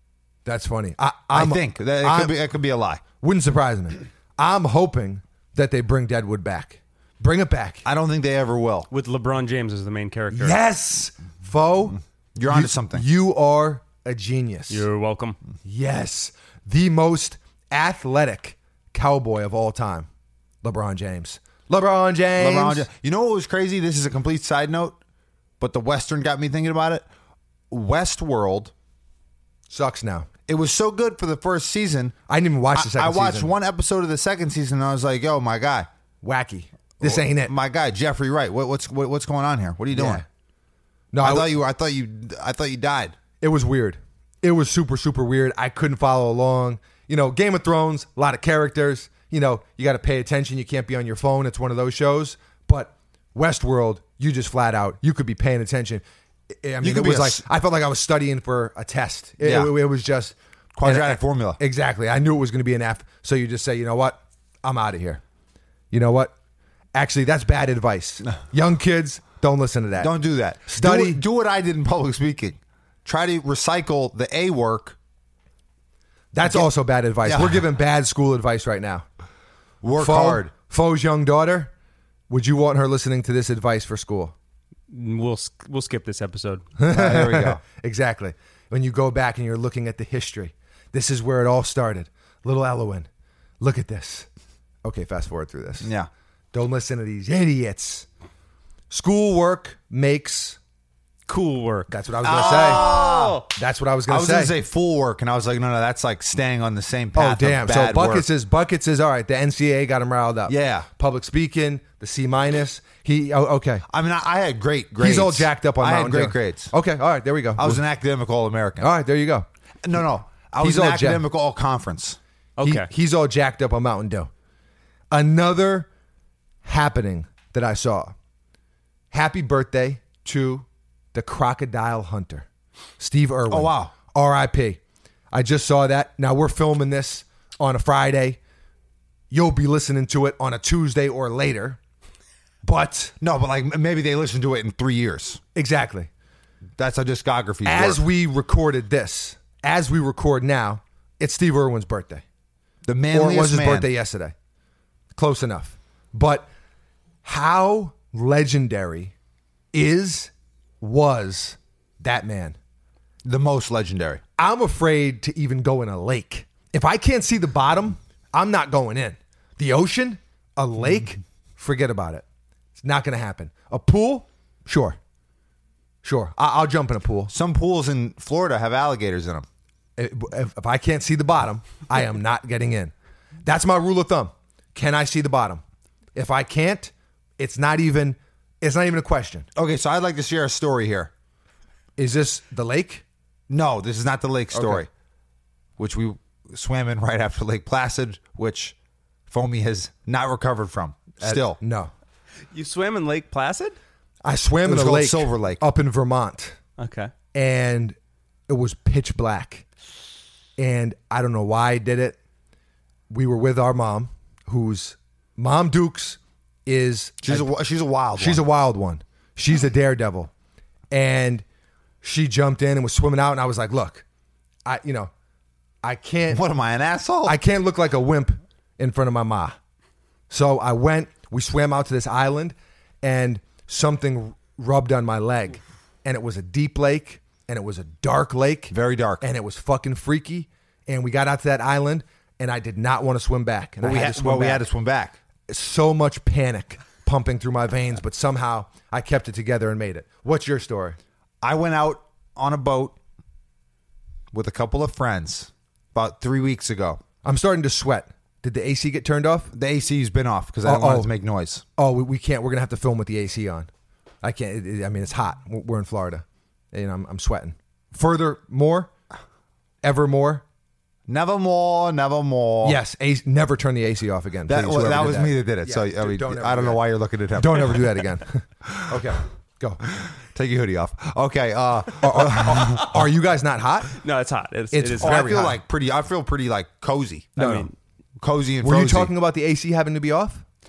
that's funny. I, i I'm, think that it I'm- could, be, it could be a lie. Wouldn't surprise me. I'm hoping that they bring Deadwood back. Bring it back. I don't think they ever will. With LeBron James as the main character. Yes, Foe. Mm-hmm. You're onto something. You are a genius. You're welcome. yes, the most athletic cowboy of all time, LeBron James. LeBron James. LeBron James. You know what was crazy? This is a complete side note, but the Western got me thinking about it. Westworld. sucks now. It was so good for the first season. I didn't even watch the I, second I watched season. one episode of the second season and I was like, "Yo, my guy, wacky. This ain't it. My guy Jeffrey Wright. What, what's what, what's going on here? What are you doing? Eh. Yeah. No, I it- thought you. I thought you. I thought you died. it was weird. It was super, super weird. I couldn't follow along. You know, Game of Thrones, a lot of characters. You know, you got to pay attention. You can't be on your phone. It's one of those shows. But Westworld, you just flat out, you could be paying attention. I- I mean, could it be was a like, s- I felt like I was studying for a test. It, Yeah. it, it was just Quadratic and- formula. Exactly. I knew it was going to be an F. So you just say, you know what? I'm out of here. You know what? Actually, that's bad advice. Young kids, don't listen to that. Don't do that. Study. Do, what- do what I did in public speaking. Try to recycle the A work That's also bad advice. Yeah. We're giving bad school advice right now. Work Fo- hard. Fo's young daughter, would you want her listening to this advice for school? We'll sk- we'll skip this episode. Ah, there we go. Exactly. When you go back and you're looking at the history, this is where it all started. Little Elowin, look at this. Okay, fast forward through this. Yeah. Don't listen to these idiots. Schoolwork makes. Cool work. That's what I was gonna say. That's what I was Oh! I gonna was say. going to say full work, and I was like, no, no, that's like staying on the same path. Oh damn! Of So bad buckets work. is buckets is all right. The NCAA got him riled up. Yeah. Public speaking, the C minus. He oh, okay. I mean, I, I had great grades. He's all jacked up on I Mountain had great Dew. grades. Okay, all right, there we go. I was an academic All American. all right, there you go. No, no, I He's was an all jacked. academic All Conference. He- Okay. he's all jacked up on Mountain Dew. Another happening that I saw. Happy birthday to the crocodile hunter, Steve Irwin. Oh, wow. R.I.P. I just saw that. Now we're filming this on a Friday. You'll be listening to it on a Tuesday or later. But No, but like m- maybe they listened to it in three years. exactly. That's how discography As works. we recorded this, as we record now, it's Steve Irwin's birthday. the or manliest it was his man. birthday yesterday. Close enough. But how legendary is was that man? the most legendary. I'm afraid to even go in a lake. If I can't see the bottom, I'm not going in. The ocean, a lake, forget about it. It's not going to happen. A pool, sure. Sure. I- I'll jump in a pool. Some pools in Florida have alligators in them. if, if I can't see the bottom, I am not getting in. That's my rule of thumb. Can I see the bottom? If I can't, it's not even it's not even a question. Okay, so I'd like to share a story here. Is this the lake? No, this is not the lake story, which we swam in right after Lake Placid, which Foamy has not recovered from. Still, Uh, No. You swam in Lake Placid? I swam It was in a called lake, Silver Lake. up in Vermont, Okay. and it was pitch black. And I don't know why I did it. We were with our mom, who's mom Dukes is she's a she's a wild. She's one. a wild one. She's a daredevil. And she jumped in and was swimming out and I was like, "Look, I you know, I can't What am I, an asshole? I can't look like a wimp in front of my ma." So I went, we swam out to this island and something rubbed on my leg. And it was a deep lake and it was a dark lake. Very dark. And it was fucking freaky and we got out to that island and I did not want to swim back. And But I we had had, to swim well, we back had to swim back. so much panic pumping through my veins, but somehow I kept it together and made it. What's your story? I went out on a boat with a couple of friends about three weeks ago. I'm starting to sweat. Did the AC get turned off? The AC's been off because I don't want Uh-oh. it to make noise. Oh, we, we can't. We're gonna have to film with the AC on. I can't. it- it- I mean, it's hot. We're we're in Florida, and I'm I'm sweating. Furthermore, evermore, Nevermore, nevermore. yes, AC, never turn the AC off again. Oh. that, please, well, whoever that did was me that did it. so Yeah, I, mean, don't ever I don't do know that. why you're looking at him. Don't ever do that again. okay, go. take your hoodie off. Okay. Uh, Are you guys not hot? No, it's hot. It's, It's it is hot. hot. I very feel like pretty. I feel pretty like cozy. No, I mean, cozy and Were frozy. you talking about the AC having to be off?